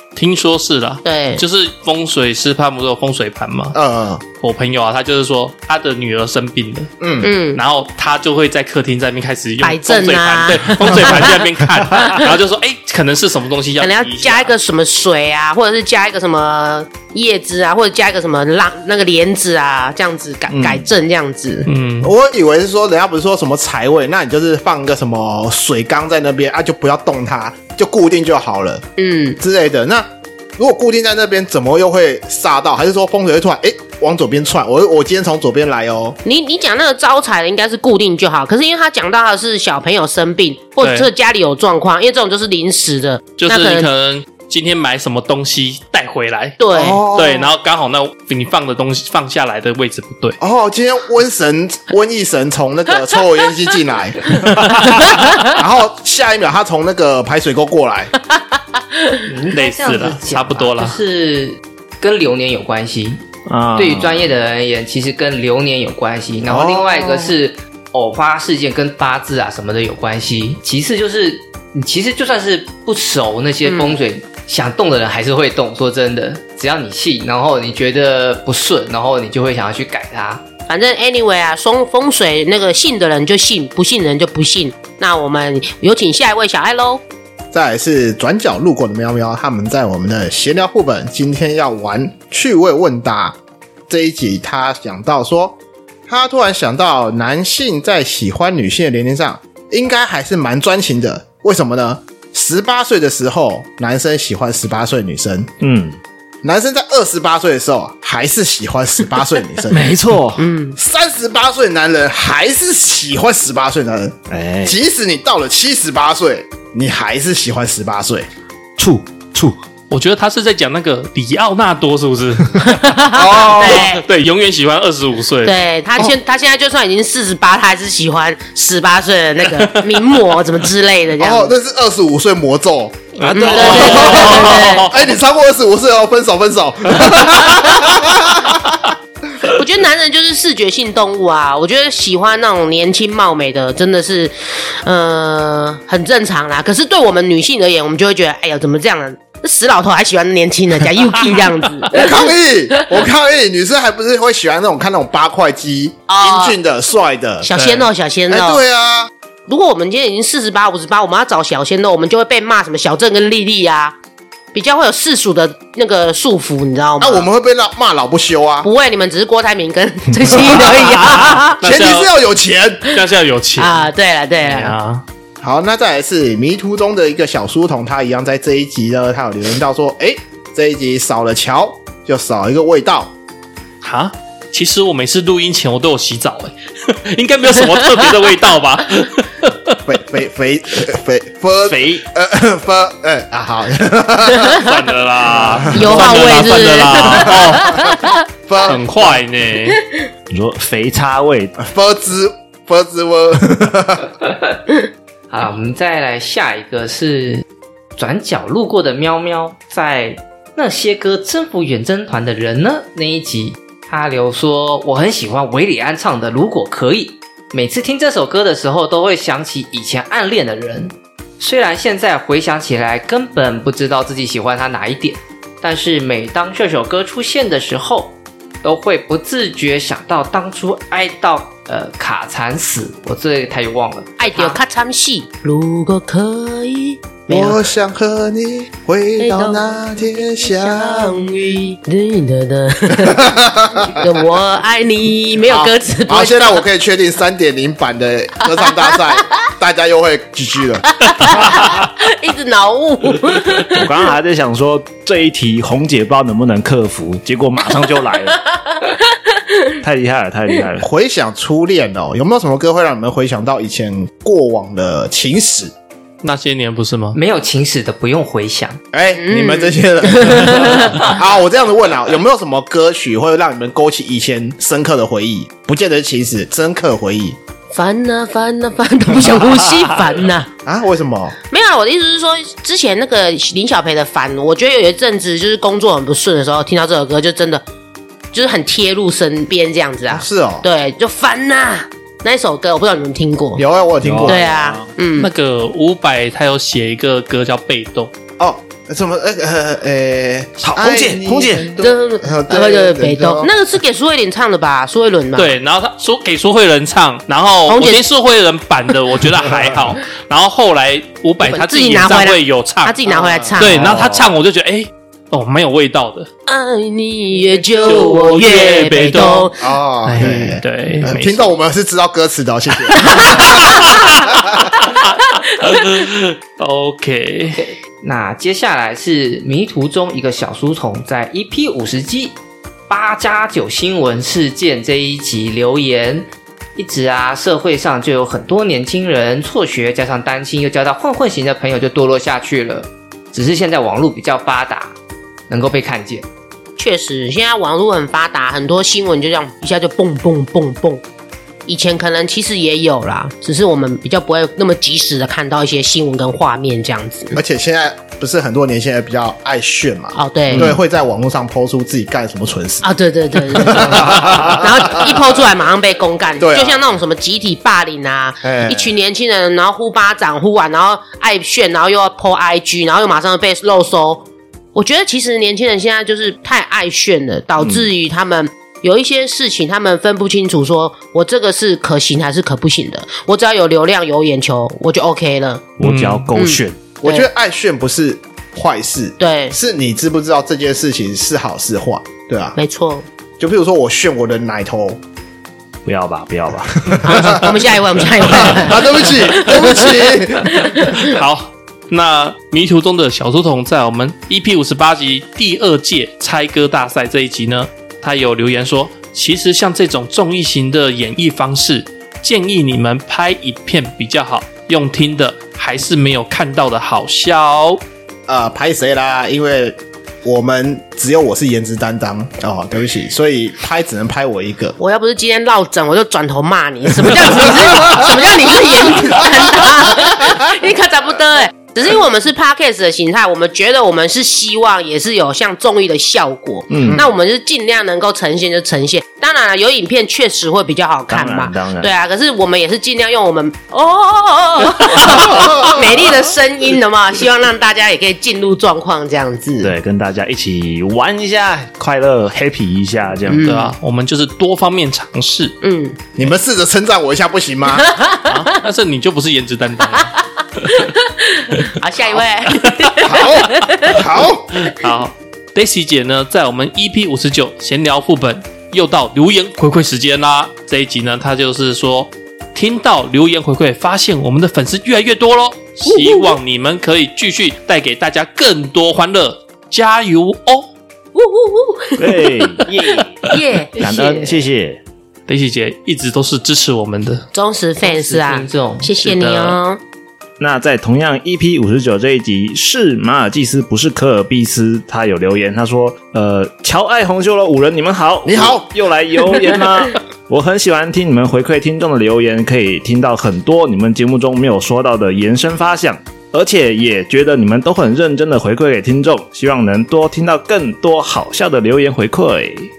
听说是啦。对，就是风水师他们都有风水盘嘛，嗯我朋友啊，他就是说他的女儿生病了，嗯，嗯，然后他就会在客厅在那边开始用摆风水正盘，啊对， 风水盘在那边 看，然后就说，哎、可能是什么东西要可能要移下加一个什么水啊，或者是加一个什么叶子啊，或者加一个什么浪那个帘子啊，这样子改、嗯改正这样子。嗯，我以为是说人家不是说什么财位，那你就是放一个什么水缸在那边啊，就不要动它，就固定就好了嗯，之类的。那如果固定在那边，怎么又会煞到？还是说风水会突然哎、往左边窜？我我今天从左边来哦。你你讲那个招财的应该是固定就好，可是因为他讲到的是小朋友生病，或者对是家里有状况，因为这种就是临时的，就是那可你能可能今天买什么东西带回来，对、哦对，然后刚好那你放的东西放下来的位置不对，哦，今天瘟神、瘟疫神从那个抽油烟机进来，然后下一秒他从那个排水沟过 来，嗯类似这样了子，讲差啊不多就了。是跟流年有关系。啊，对于专业的人而言，其实跟流年有关系，然后另外一个是偶发事件跟八字啊什么的有关系。其次就是，你其实就算是不熟那些风水，想动的人还是会动。说真的，只要你信，然后你觉得不顺，然后你就会想要去改它。反正 anyway 啊，风风水那个信的人就信，不信的人就不信。那我们有请下一位小爱喽。再来是转角路过的喵喵，他们在我们的闲聊副本今天要玩趣味问答这一集，他讲到说，他突然想到男性在喜欢女性的年龄上，应该还是蛮专情的，为什么呢？十八岁的时候，男生喜欢十八岁女生；嗯，男生在二十八岁的时候，还是喜欢十八岁女 生；没错，嗯，三十八岁男人还是喜欢十八岁男人，哎，即使你到了七十八岁，你还是喜欢十八岁。处处我觉得他是在讲那个里奥纳多，是不是？哦对。 对，永远喜欢二十五岁。对他现、他现在就算已经四十八，他还是喜欢十八岁的那 个名模怎么之类的这样哦，子。那是二十五岁魔咒。啊，对对对对对哎、你超过二十五岁哦，分手分手。对，我觉得男人就是视觉性动物啊，我觉得喜欢那种年轻貌美的真的是，呃，很正常啦。可是对我们女性而言，我们就会觉得，哎呀，怎么这样呢？这死老头还喜欢年轻人家 Yuki 这 样子，我抗议，我抗议！女生还不是会喜欢那种看那种八块肌、哦英俊的、帅的。小鲜肉，小鲜哎、肉。对啊，如果我们今天已经四十八、五十八，我们要找小鲜肉，我们就会被骂什么小郑跟丽丽啊，比较会有世俗的那个束缚，你知道吗？那、啊我们会被骂骂老不 休啊。不会，你们只是郭台铭跟郑欣宜而已 啊。那前提是要是要有钱。但是要有钱啊，对了对对了，啊，好，那再来是迷途中的一个小书童，他一样在这一集呢，他有留言到说，哎、这一集少了乔，就少一个味道。啊哈。其实我每次录音前我都有洗澡、哎， 应该没有什么特别的味道 吧？肥肥肥肥肥肥，呃肥呃啊好，算了 啦，油耗味是不算了是？啦，算了啦 哦，肥很快呢。你说肥叉味肥之肥之温，好，我们再来下一个是转角路过的喵喵，在那些歌征服远征团的人呢那一集，他留说我很喜欢韦礼安唱的《如果可以》，每次听这首歌的时候都会想起以前暗恋的人，虽然现在回想起来根本不知道自己喜欢他哪一点，但是每当这首歌出现的时候，都会不自觉想到当初哀悼呃卡惨死，我这个台语忘了，爱丢咔嚓戏，如果可以，没有我想和你回到那天相遇。遇，的的的， 我爱你，没有歌词。不好，会现在我可以确定三点零版的歌唱大赛，大家又会 GG 了。一直脑雾。我刚刚还在想说这一题红姐不知道能不能克服，结果马上就来 了，太厉害了，太厉害嗯了！回想初恋哦，有没有什么歌会让你们回想到以前过往的情史？那些年不是吗？没有情史的不用回想，哎、嗯你们这些人啊，我这样子问啊，有没有什么歌曲会让你们勾起以前深刻的回忆？不见得是情史，深刻回忆 烦呐烦呐烦，啊 都不想呼吸，烦呐、啊？为什么？没有啊，我的意思是说，之前那个林小培的烦，我觉得有一阵子就是工作很不顺的时候，听到这首歌就真的就是很贴入身边这样子啊。是哦，对，就烦呐、那一首歌，我不知道你们听过。有啊，我有听过。对啊，嗯那，个伍佰他有写一个歌叫《被动》，哦，什么？呃呃呃，好红姐爱你红姐很多跟呃对呃对对对北对东那个是给苏慧伦唱的吧？苏慧伦嘛。，对，然后他说给苏慧伦唱，然后我红姐听苏慧伦版的，我觉得还 好，然后后来伍佰他自己演唱会有唱他，自己拿回来唱。对，然后他唱我就觉得哎。哦，蛮有味道的，爱你越久，我越北东。哦，对。对，呃哎没听懂我们是知道歌词的哦，谢谢。错 OK，那接下来是迷途中一个小书童在 EP 五十集八加九新闻事件这一集留言。一直啊，社会上就有很多年轻人辍学，加上单亲，又交到混混型的朋友，就堕落下去了。只是现在网络比较发达，能够被看见。确实，现在网络很发达，很多新闻就这样一下就蹦蹦蹦蹦。以前可能其实也有啦，只是我们比较不会那么及时的看到一些新闻跟画面这样子。而且现在不是很多年轻人比较爱炫嘛，哦，对，对，会在网络上抛出自己干什么蠢事。啊，对对对对 对然后一抛出来马上被公干，对啊就像那种什么集体霸凌啊，哎一群年轻人然后呼巴掌呼完，然后爱炫，然后又要 po IG，然后又马上被漏收。我觉得其实年轻人现在就是太爱炫了，导致于他们。有一些事情，他们分不清楚说，我这个是可行还是可不行的。我只要有流量、有眼球，我就 OK 了。我只要勾选，我觉得爱炫不是坏事，对，是你知不知道这件事情是好是坏，对 啊。没错。就比如说我炫我的奶头，不要嗯吧，不 要吧。好，我们下一位，我们下一位。 啊，对不起，对不起，好，那迷途中的小书童在我们 EP 五十八集第二届猜歌大赛这一集呢，他有留言说，其实像这种综艺型的演绎方式，建议你们拍影片比较好，用听的还是没有看到的好笑哦。啊，拍谁啦？因为我们只有我是颜值担当哦，对不起，所以拍只能拍我一个。我要不是今天落枕，我就转头骂你。什么叫你是？什么叫你是颜值担当？你可咋不得哎、只是因为我们是 podcast 的形态，我们觉得我们是希望也是有像综艺的效果。嗯，那我们是尽量能够呈现就呈现。当然了，有影片确实会比较好看嘛。当然当然对啊，可是我们也是尽量用我们哦哦哦哦哦美丽的声音的 嘛，希望让大家也可以进入状况这样子。，对，跟大家一起玩一下，快乐 happy 一下，这样、对啊，嗯我们就是多方面尝试，嗯，你们试着称赞我一下不行 吗？啊、但是你就不是颜值担当了。好，下一位。好，好， 好，Daisy 姐呢，在我们 EP 五十九闲聊副本又到留言回馈时间啦。这一集呢，她就是说，听到留言回馈，发现我们的粉丝越来越多喽，希望你们可以继续带给大家更多欢乐，加油哦 呜呜 对，呜，耶！感恩，谢谢。 ！Daisy 姐一直都是支持我们的，忠实 fans 啊听，众谢谢你哦。那在同样 EP 五十九这一集，是马尔济斯不是科尔必斯，他有留言，他说：“呃，乔爱红修罗五人，你们好，你好，又来留言吗？我很喜欢听你们回馈听众的留言，可以听到很多你们节目中没有说到的延伸发想，而且也觉得你们都很认真的回馈给听众，希望能多听到更多好笑的留言回馈。